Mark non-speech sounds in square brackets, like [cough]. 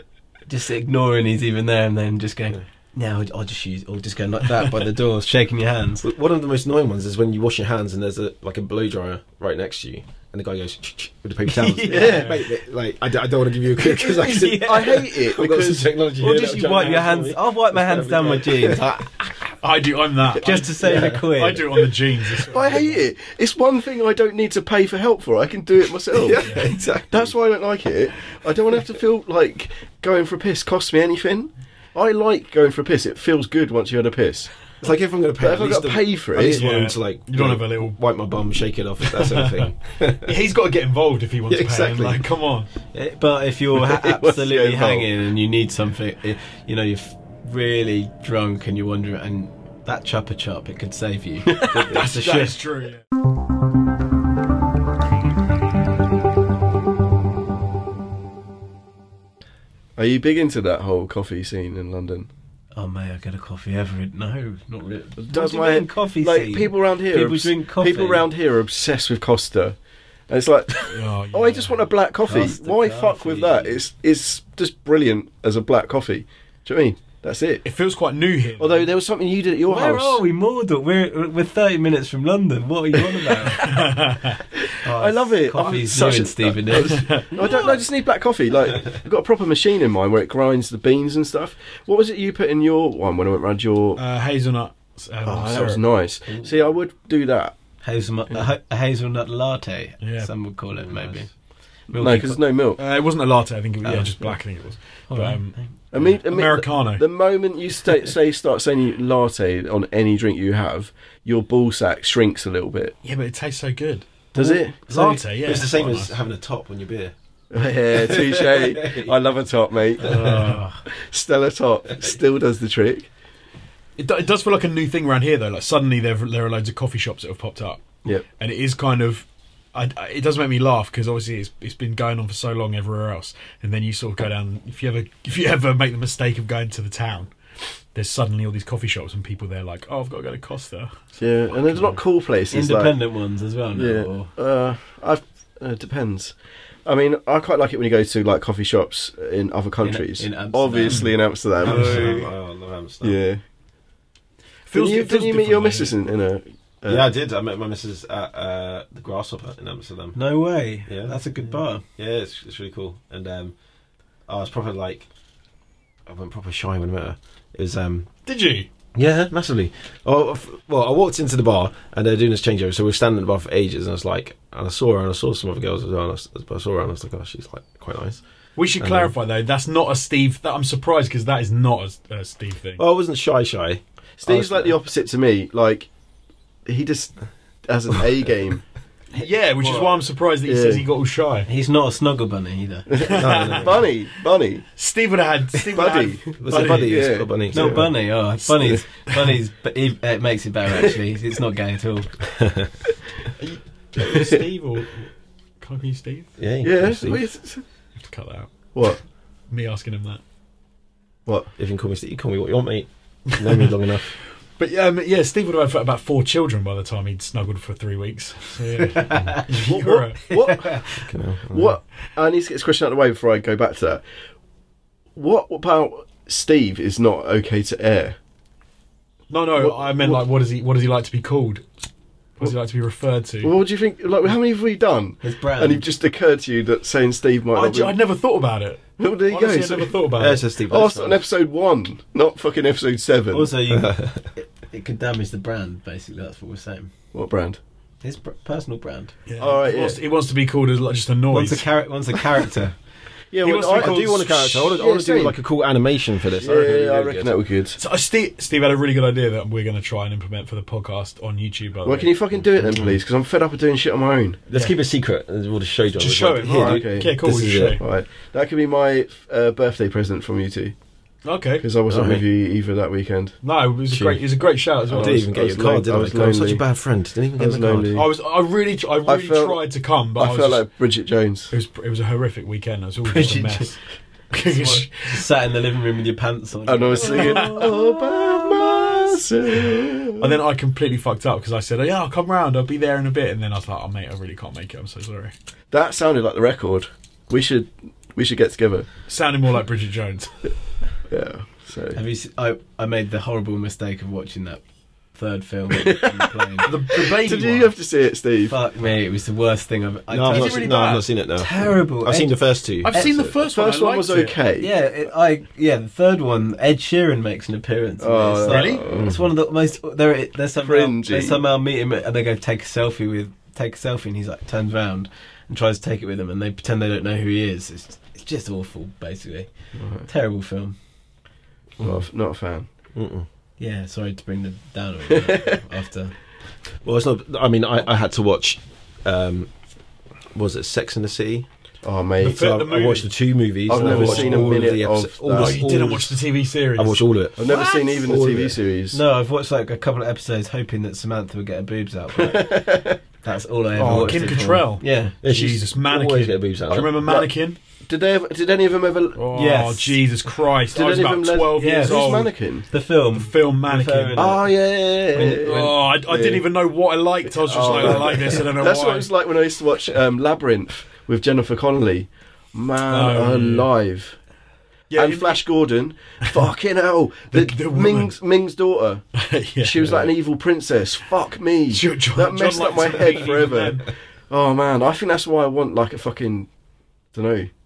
just ignoring he's even there, and then just going. Now I'll just use, or just going like that by the door, shaking [laughs] your hands. But One of the most annoying ones is when you wash your hands and there's a like a blow dryer right next to you, and the guy goes "Ch- ch-" with the paper towels. Yeah. Mate, like I, d- I don't want to give you a kick because I, said- Yeah. I hate it I've got some because technology. Or here just that'll you jump wipe your out hands. for me. I'll wipe my hands down [laughs] my jeans I do. I'm that. just to save a I, quid. I do it on the jeans. That's what I hate it. It's one thing I don't need to pay for help for. I can do it myself. Yeah, exactly. [laughs] That's why I don't like it. I don't want to have to feel like going for a piss costs me anything. I like going for a piss. It feels good once you had a piss. It's like if I'm going to pay, But at if I've least got to I'm- pay for I it- just want Yeah. him to like. You don't have a little- wipe my bum, shake it off, [laughs] that sort of thing. He's got to get involved if he wants Yeah, to exactly. pay. him, Like, come on. Eh, But if you're ha- [laughs] It was absolutely so hanging and you need something, eh, you know, you're f- really drunk and you're wondering, and that chopper chop, it could [laughs] save you. That's the That is shit. true. Yeah. Are you big into that whole coffee scene in London? Oh, may I get a coffee ever? No, not really. What Does do you my mean coffee like scene? people around here? People obs- drink coffee. People around here are obsessed with Costa. And it's [laughs] like, Oh, oh, I just want a black coffee. Costa Why fuck with that? coffee. It's it's just brilliant as a black coffee. Do you know what I mean? That's it. It feels quite new here. Although there was something you did at your Where house. are we, Mordor? We're we're 30 minutes from London. What are you on about? [laughs] Oh, I love it. I'm Coffee's such such a- a Stephen. [laughs] is. No, Oh, I don't. know. I just need black coffee. Like [laughs] I've got a proper machine in mine where it grinds the beans and stuff. What was it you put in your one when I went round your? uh, hazelnut. Um, oh, that syrup. was nice. See, I would do that. hazelnut, a, ha- a hazelnut latte. Yeah. Some would call it maybe. No, 'cause no, because there's no milk. Uh, it wasn't a latte. I think it was yeah, Oh. just black. I think it was. All but, right, um, thanks. I mean, I mean, Americano. The moment you sta say start saying you latte on any drink you have, your ball sack shrinks a little bit. yeah, but it tastes so good. Does it? [laughs] Latte. Yeah, It's the same quite as nice. having a top on your beer. yeah, touche. I love a top, mate. Oh. Stella top still does the trick. It, do, it does feel like a new thing around here, though. Like suddenly there there are loads of coffee shops that have popped up, Yep. and it is kind of. I, I- it does make me laugh because obviously it's, it's been going on for so long everywhere else, and then you sort of go down. If you ever if you ever make the mistake of going to the town, there's suddenly all these coffee shops and people there like, oh, I've got to go to Costa. Yeah, and they're not cool places. like- Independent ones as well. Now, Yeah, or- uh, I've, uh, depends. I mean, I quite like it when you go to like coffee shops in other countries. in Amsterdam. Obviously, in Amsterdam. Amsterdam. Oh, I love Amsterdam. yeah. Feels- did you, it feels didn't you meet your different, missus in, in a? Uh, yeah, I did. I met my missus at uh, the Grasshopper in Amsterdam. No way. Yeah. That's a good Yeah. bar. Yeah, it's, it's really cool. And um, I was proper like, I went proper shy when I met her. It was um, Did you? yeah, massively. Oh, f- well, I walked into the bar and they're doing this changeover, so we were standing at the bar for ages, and I was like, and I saw her, and I saw some other girls as well, and I, s- I saw her, and I was like, oh, she's like quite nice. We should Um, clarify though. That's not a Steve. That, I'm surprised because that is not a, a Steve thing. Oh. Well, I wasn't shy, shy. Steve's like the opposite to me. Like, he just has an A game. yeah, which is why I'm surprised that he Yeah. says he got all shy. He's not a snuggle bunny [laughs] either. No, no, [laughs] no. bunny, bunny. Steve would have had Steve would have Buddy. had Was it Buddy? yeah. Yeah. Bunny. No Yeah. bunny. Oh, bunnies. bunnies. But it, it makes it [laughs] better actually. It's not gay at all. Steve or can I be Steve? Yeah. you can Yeah. Steve. what is- have to cut that out. What? Me asking him that. If you can call me Steve, you call me what you want, mate. You know me long enough. But um, yeah, Steve would have had about four children by the time he'd snuggled for three weeks. So, yeah. You're a- What? Fucking hell. what? I need to get this question out of the way before I go back to that. What about Steve is not okay to air? no, no, What- I meant what- like, what does he? What does he like to be called? What does he like to be referred to? Well, what do you think? Like, how many have we done? His brand. And it just occurred to you that saying Steve might I, not be. ju- I'd never thought about it. Well, there you Honestly, go. I So- never thought about Yeah, it. so Steve. Oh, that's it's on fine. episode one, not fucking episode seven. [laughs] Also, you, it, it could damage the brand. Basically, that's what we're saying. what brand? His pr- personal brand. Yeah. All right, he, wants, yeah. he wants to be called as like, just a [laughs] noise. Once a, char- once a character. Yeah, He well, wants to be I- I called do want a character. I want to, I Yeah, want to do same. like a cool animation for this. Yeah, I reckon that we could. So uh, Steve, Steve had a really good idea that we're going to try and implement for the podcast on YouTube. By the Well, way. can you fucking do it then, please? Because I'm fed up of doing shit on my own. Let's keep it secret. and We'll just show you. Just show it. him. here, all right. okay. Yeah, cool. This we'll is show it. him. All right, that could be my uh, birthday present from you two Okay. because I wasn't Alright. with you either that weekend. No, it was a great. It was a great shout as I well. didn't was- even I get was your card, lon- did I? I was am such a lonely. bad friend. Didn't even I get was my card. lonely. I was. I really. tr- I really felt- tried to come, but I, I was felt just- like Bridget Jones. [laughs] it was. It was a horrific weekend. It was all just a [laughs] Bridget mess. [laughs] Sat in the living room with your pants on. And I was singing all by myself. And then I completely fucked up because I said, oh, "Yeah, I'll come round. I'll be there in a bit." And then I was like, "Oh, mate, I really can't make it. I'm so sorry." That sounded like the record. We should we should get together. Sounding more like Bridget Jones. Yeah. So Have you? Se- I I made the horrible mistake of watching that third [laughs] film on the plane. The, the baby. did one. you have to see it, Steve? Fuck me! It was the worst thing I've. I No, totally- I've not, Is it really seen, no, I've bad? not seen it now. Terrible. I've seen Ed- the first two. I've seen the Excellent. first, First one. I one was liked it. okay. Yeah, it, I yeah. The third one, Ed Sheeran makes an appearance. in Oh, this. Really? It's one of the most. They're, they're somehow they Cringy. somehow meet him and they go take a selfie with take a selfie and he's like turns round and tries to take it with him and they pretend they don't know who he is. It's it's just awful, basically. Terrible film. Not, a, not a fan. Mm-mm. Yeah, sorry to bring them down [laughs] a little bit after. Well, it's not. I mean, I, I had to watch. Um, was it Sex in the City? Oh The mate, fir- I, the movie. I watched the two movies. I've and never I watched seen a all minute the of episodes- all that. the- Oh, You didn't all- watch the TV series. I watched all of it. I've never What? seen even the All of TV it. series. No, I've watched like a couple of episodes hoping that Samantha would get her boobs out. But [laughs] that's all I ever Oh, watched. Kim it for. Cattrall. Yeah. Yeah, she's Jesus, Always mannequin. get boobs Do out. you remember Mannequin? Did they? Ever, did any of them ever? Oh, Yes. Jesus Christ! Did I was any of about them let- twelve Yeah, years who's Who's old. mannequin? The film. The film Fair Mannequin. enough. Oh yeah. yeah, yeah, yeah. Oh, I, I didn't Yeah. even know what I liked. I was just Oh. like, I like this. I don't know That's why. what it was like when I used to watch um, Labyrinth with Jennifer Connelly. Man Oh, yeah. alive. yeah, and in- Flash Gordon. Fucking hell. The, The- the woman. Ming's, Ming's daughter. [laughs] yeah. She was like an evil princess. Fuck me. John- John- that messed John up my likes head Ming forever. even then. Oh man, I think that's why I want like a fucking, don't know,